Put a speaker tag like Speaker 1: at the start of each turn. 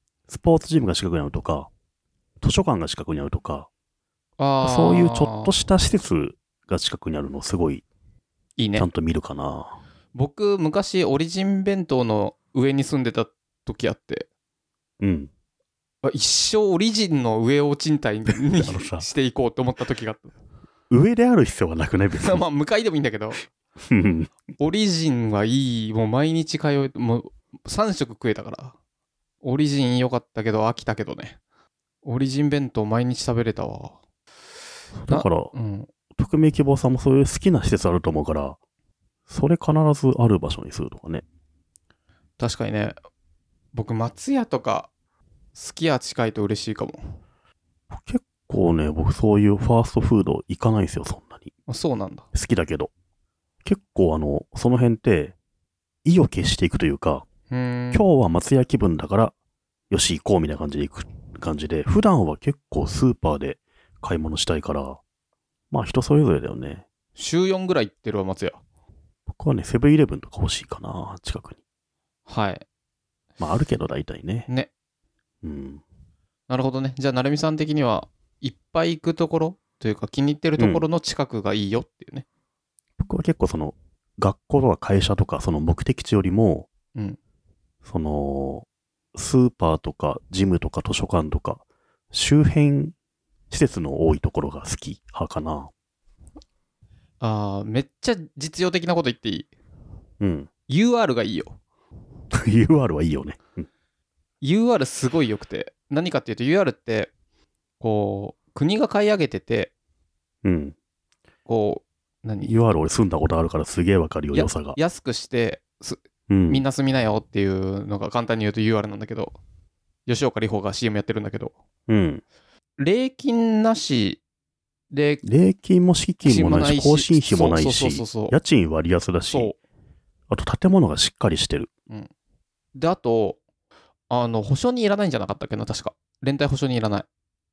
Speaker 1: スポーツジムが近くにあるとか、図書館が近くにあるとか、
Speaker 2: ああ。
Speaker 1: そういうちょっとした施設が近くにあるのすごい
Speaker 2: いい
Speaker 1: ち
Speaker 2: ね
Speaker 1: ゃ。んと見るかな。
Speaker 2: 僕、昔、オリジン弁当の上に住んでた時あって、
Speaker 1: うん。
Speaker 2: あ一生オリジンの上を賃貸に
Speaker 1: あのさ
Speaker 2: していこうと思った時があっ
Speaker 1: 上である必要はなくない別
Speaker 2: た。
Speaker 1: に。
Speaker 2: まあ、向かいでもいいんだけど。
Speaker 1: うん
Speaker 2: オリジンはいい、もう毎日通えて、もう3食食えたから。オリジン良かったけど、飽きたけどね。オリジン弁当毎日食べれたわ。
Speaker 1: だから、
Speaker 2: うん。
Speaker 1: 匿名希望さんもそういう好きな施設あると思うから、それ必ずある場所にするとかね。
Speaker 2: 確かにね、僕、松屋とか、すき家近いと嬉しいかも。
Speaker 1: 結構ね、僕そういうファーストフード行かないんですよ、そんなに。
Speaker 2: あそうなんだ。
Speaker 1: 好きだけど。結構あの、その辺って、意を決していくというか、
Speaker 2: うーん。
Speaker 1: 今日は松屋気分だから、よし行こうみたいな感じで行く感じで、普段は結構スーパーで買い物したいから、まあ人それぞれだよね。
Speaker 2: 週4ぐらい行ってるわ、松屋。
Speaker 1: 僕はね、セブンイレブンとか欲しいかな、近くに。
Speaker 2: はい。
Speaker 1: まああるけど大体ね。
Speaker 2: ね。
Speaker 1: うん。
Speaker 2: なるほどね。じゃあ、成美さん的には、いっぱい行くところというか、気に入ってるところの近くがいいよっていうね。
Speaker 1: 僕は結構その、学校とか会社とか、その目的地よりも、
Speaker 2: うん
Speaker 1: その、スーパーとか、ジムとか図書館とか、周辺施設の多いところが好き派かな。
Speaker 2: ああ、めっちゃ実用的なこと言っていい。
Speaker 1: うん。
Speaker 2: UR がいいよ。
Speaker 1: UR はいいよね。うん
Speaker 2: UR すごい良くて何かっていうと UR ってこう国が買い上げてて
Speaker 1: うん。
Speaker 2: こう何
Speaker 1: UR 俺住んだことあるからすげえわかるよ、
Speaker 2: いや
Speaker 1: 良さが。
Speaker 2: 安くしてす
Speaker 1: うん。
Speaker 2: みんな住みなよっていうのが簡単に言うと UR なんだけど吉岡里帆が CM やってるんだけど
Speaker 1: うん。
Speaker 2: 礼金なしで
Speaker 1: 礼金も敷金もないし、更新費もない
Speaker 2: そうそう
Speaker 1: し、
Speaker 2: そうそう
Speaker 1: 家賃割安だ
Speaker 2: そ
Speaker 1: し、
Speaker 2: う
Speaker 1: あと建物がしっかりしてる。
Speaker 2: であとあの保証にいらないんじゃなかったっけな確か連帯保証にいらない